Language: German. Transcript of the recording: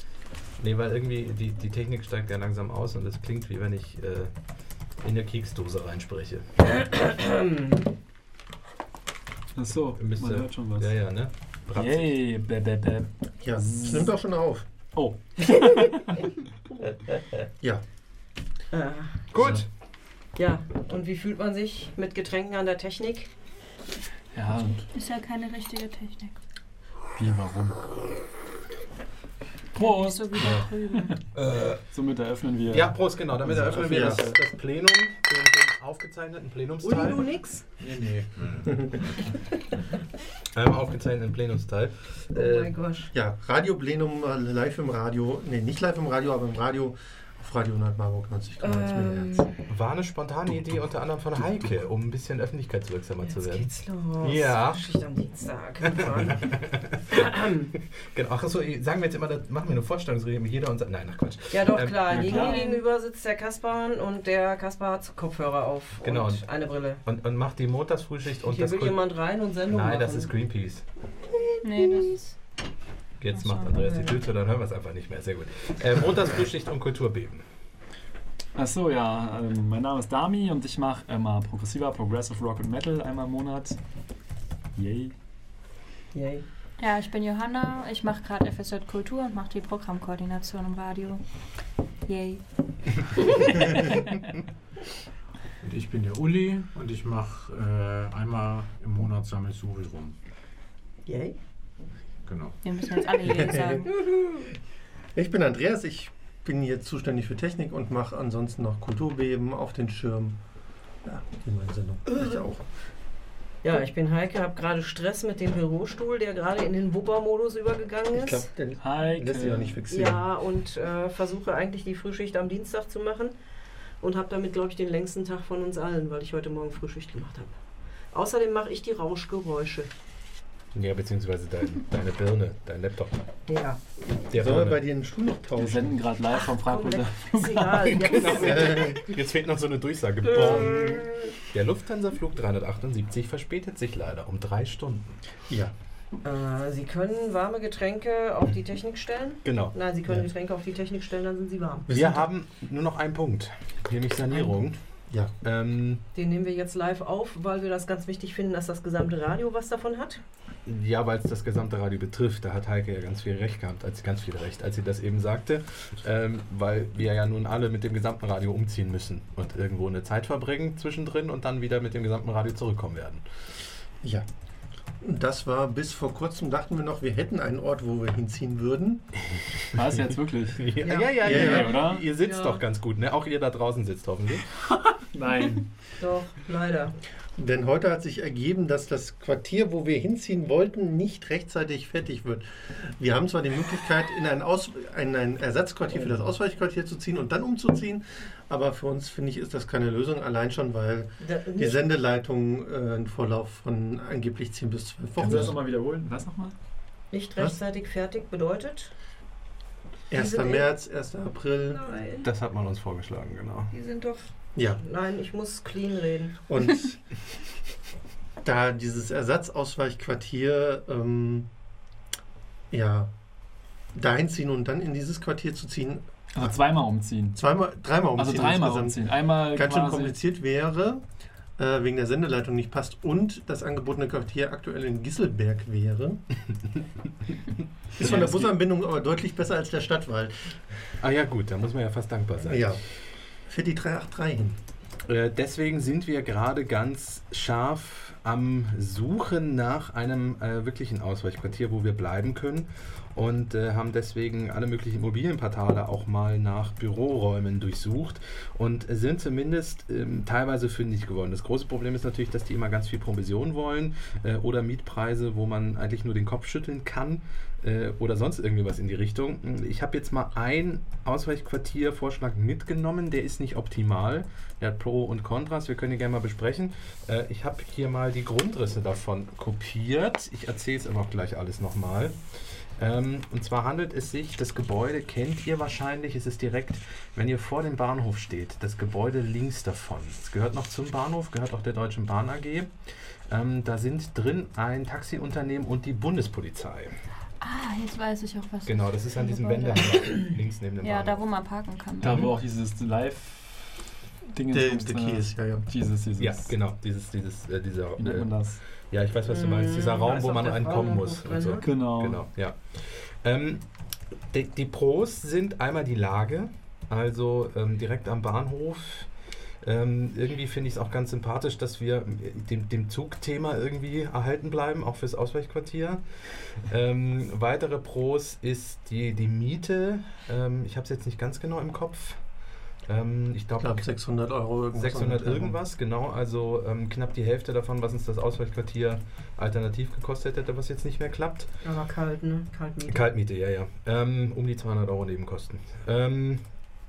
Nee, weil irgendwie die, die Technik steigt ja langsam aus und es klingt wie wenn ich äh, in der Keksdose reinspreche. Ach so, Müsste- man hört schon was. Ja, ja, ne? Bratzig. Yay, bäh, bäh, bäh. Ja. Es nimmt auch schon auf. Oh, Ja. Äh, Gut. ja, und wie fühlt man sich mit Getränken an der Technik? ja, Ist ja keine richtige Technik. wie, warum? Prost! So wie da drüben. Äh, Somit eröffnen wir. ja, Prost, genau. Damit eröffnen wir Ja. das, das Plenum, den, den aufgezeichneten Uli, du Plenumsteil. nix? Nee, nee. ähm, aufgezeichneten Plenumsteil. Oh Äh, mein Gott. Ja. Radio Plenum äh, live im Radio. Nee, nicht live im Radio, aber im Radio auf Radio Nordmarburg 90,1 Ähm, MHz. War eine spontane Idee unter anderem von Heike, um ein bisschen öffentlichkeitswirksamer zu jetzt werden. geht's los. Ja. Schicht am Dienstag. Mann. Genau. Ach so, sagen wir jetzt immer, das machen wir eine Vorstellungsrede mit jeder und sagt, nein, ach Quatsch. Ja, doch, Ähm, klar. na Gegen klar. mir gegenüber sitzt der Kaspar und der Kaspar hat Kopfhörer auf Genau. und eine Brille. Und, und macht die Montagsfrühschicht und Hier das will Kul- jemand rein und Sendung Nein, machen. das ist Greenpeace. Nee, das ist. Jetzt Ach so. macht Andreas die Tür zu, dann hören wir es einfach nicht mehr. Sehr gut. Äh, Montagsfrühschicht und Kulturbeben. Achso, ja. Ähm, mein Name ist Dami und ich mache immer progressiver Progressive Rock und Metal einmal im Monat. Yay. Yay. Ja, ich bin Johanna. Ich mache gerade FSJ Kultur und mache die Programmkoordination im Radio. Yay. Und ich bin der Uli und ich mache äh, einmal im Monat Sammelsuri rum. Yay. Genau. Wir müssen jetzt alle Yay sagen. Ich bin Andreas. Ich bin hier zuständig für Technik und mache ansonsten noch Kulturbeben auf den Schirm. Ja, in meiner Sendung. Ich auch. Ja, ich bin Heike, habe gerade Stress mit dem Bürostuhl, der gerade in den Wupper-Modus übergegangen Ich glaube, ist. der Hi. lässt sich auch nicht fixieren. Ja, und äh, versuche eigentlich die Frühschicht am Dienstag zu machen und habe damit, glaube ich, den längsten Tag von uns allen, weil ich heute Morgen Frühschicht gemacht habe. Außerdem mache ich die Rauschgeräusche. Ja, beziehungsweise dein, deine Birne, dein Laptop. Ja, Der Sollen wir Birne. bei dir einen Stuhl noch Wir tauschen? senden gerade live vom Frankfurter. ist egal. Jetzt. Jetzt fehlt noch so eine Durchsage. Genau. Bong. Äh, Der Lufthansa-Flug 378 verspätet sich leider um drei Stunden. Ja. Äh, Sie können warme Getränke auf die Technik stellen? Genau. Nein, Sie können Ja. Getränke auf die Technik stellen, dann sind sie warm. Wir, haben nur noch einen Punkt, nämlich Sanierung. Ja. Ähm, Den nehmen wir jetzt live auf, weil wir das ganz wichtig finden, dass das gesamte Radio was davon hat. Ja, weil es das gesamte Radio betrifft, da hat Heike ja ganz viel Recht gehabt, als ganz viel Recht, als sie das eben sagte, ähm, weil wir ja nun alle mit dem gesamten Radio umziehen müssen und irgendwo eine Zeit verbringen zwischendrin und dann wieder mit dem gesamten Radio zurückkommen werden. Ja. Das war bis vor kurzem, dachten wir noch, wir hätten einen Ort, wo wir hinziehen würden. War es jetzt wirklich? Ja, ja, Ja, ja, ja, oder? Ihr sitzt Ja. doch ganz gut, ne? Auch ihr da draußen sitzt hoffentlich. Nein. Doch, leider. Denn heute hat sich ergeben, dass das Quartier, wo wir hinziehen wollten, nicht rechtzeitig fertig wird. Wir haben zwar die Möglichkeit, in ein, Aus in ein Ersatzquartier für das Ausweichquartier zu ziehen und dann umzuziehen, aber für uns, finde ich, ist das keine Lösung, allein schon, weil Da, die Sendeleitung äh, einen Vorlauf von angeblich 10 bis 12 Kannst du das Wochen hat. nochmal wiederholen? Was nochmal? nicht rechtzeitig fertig bedeutet? 1. Diese- März, 1. April. Nein. Das hat man uns vorgeschlagen, genau. Die sind doch. Ja, Nein, ich muss clean reden. Und da dieses Ersatzausweichquartier, ähm, ja, dahin ziehen und dann in dieses Quartier zu ziehen, Also zweimal umziehen. zweimal, dreimal umziehen. Also dreimal insgesamt. umziehen. Einmal Ganz schön quasi kompliziert wäre, äh, wegen der Sendeleitung nicht passt und das angebotene Quartier aktuell in Gisselberg wäre. Ist von der Busanbindung aber deutlich besser als der Stadtwald. Ah ja gut, da muss man ja fast dankbar sein. Ja. Fährt die 383 hin. Äh, deswegen sind wir gerade ganz scharf am Suchen nach einem äh, wirklichen Ausweichquartier, wo wir bleiben können und äh, haben deswegen alle möglichen Immobilienportale auch mal nach Büroräumen durchsucht und sind zumindest ähm, teilweise fündig geworden. Das große Problem ist natürlich, dass die immer ganz viel Provision wollen äh, oder Mietpreise, wo man eigentlich nur den Kopf schütteln kann äh, oder sonst irgendwie was in die Richtung. Ich habe jetzt mal einen Ausweichquartiervorschlag mitgenommen, der ist nicht optimal. Der hat Pro und Kontras, wir können ihn gerne mal besprechen. Äh, ich habe hier mal die Grundrisse davon kopiert. Ich erzähle es aber auch gleich alles nochmal. Ähm, und zwar handelt es sich, das Gebäude kennt ihr wahrscheinlich, es ist direkt, wenn ihr vor dem Bahnhof steht, das Gebäude links davon. Es gehört noch zum Bahnhof, gehört auch der Deutschen Bahn AG. Ähm, da sind drin ein Taxiunternehmen und die Bundespolizei. Ah, jetzt weiß ich auch was. Genau, das ist an diesem Gebäude. Wendehammer links neben dem Ja, da Bahnhof. wo man parken kann. Da, Mhm. wo auch dieses Live-Ding Der, der Key ist, ja, ja. Dieses, dieses. Ja, genau, dieses, dieses, äh, dieser, Wie nennt äh, man das? ja, ich weiß, was du meinst, dieser Mm, da Raum, ist wo auch man der reinkommen muss Frauenhof und drin, so. ne? Genau. Genau, ja. Ähm, die, die Pros sind einmal die Lage, also ähm, direkt am Bahnhof. Ähm, irgendwie finde ich es auch ganz sympathisch, dass wir äh, dem, dem Zugthema irgendwie erhalten bleiben, auch fürs Ausweichquartier. Ähm, weitere Pros ist die, die Miete. Ähm, ich habe es jetzt nicht ganz genau im Kopf. Ähm, ich Ich glaube, glaube 600 Euro irgendwas. 600 irgendwas, genau. Also ähm, knapp die Hälfte davon, was uns das Ausweichquartier alternativ gekostet hätte, was jetzt nicht mehr klappt. Aber kalt, ne? Kalt Miete. Kaltmiete, ja, ja. Ähm, um die 200 Euro Nebenkosten. Ähm,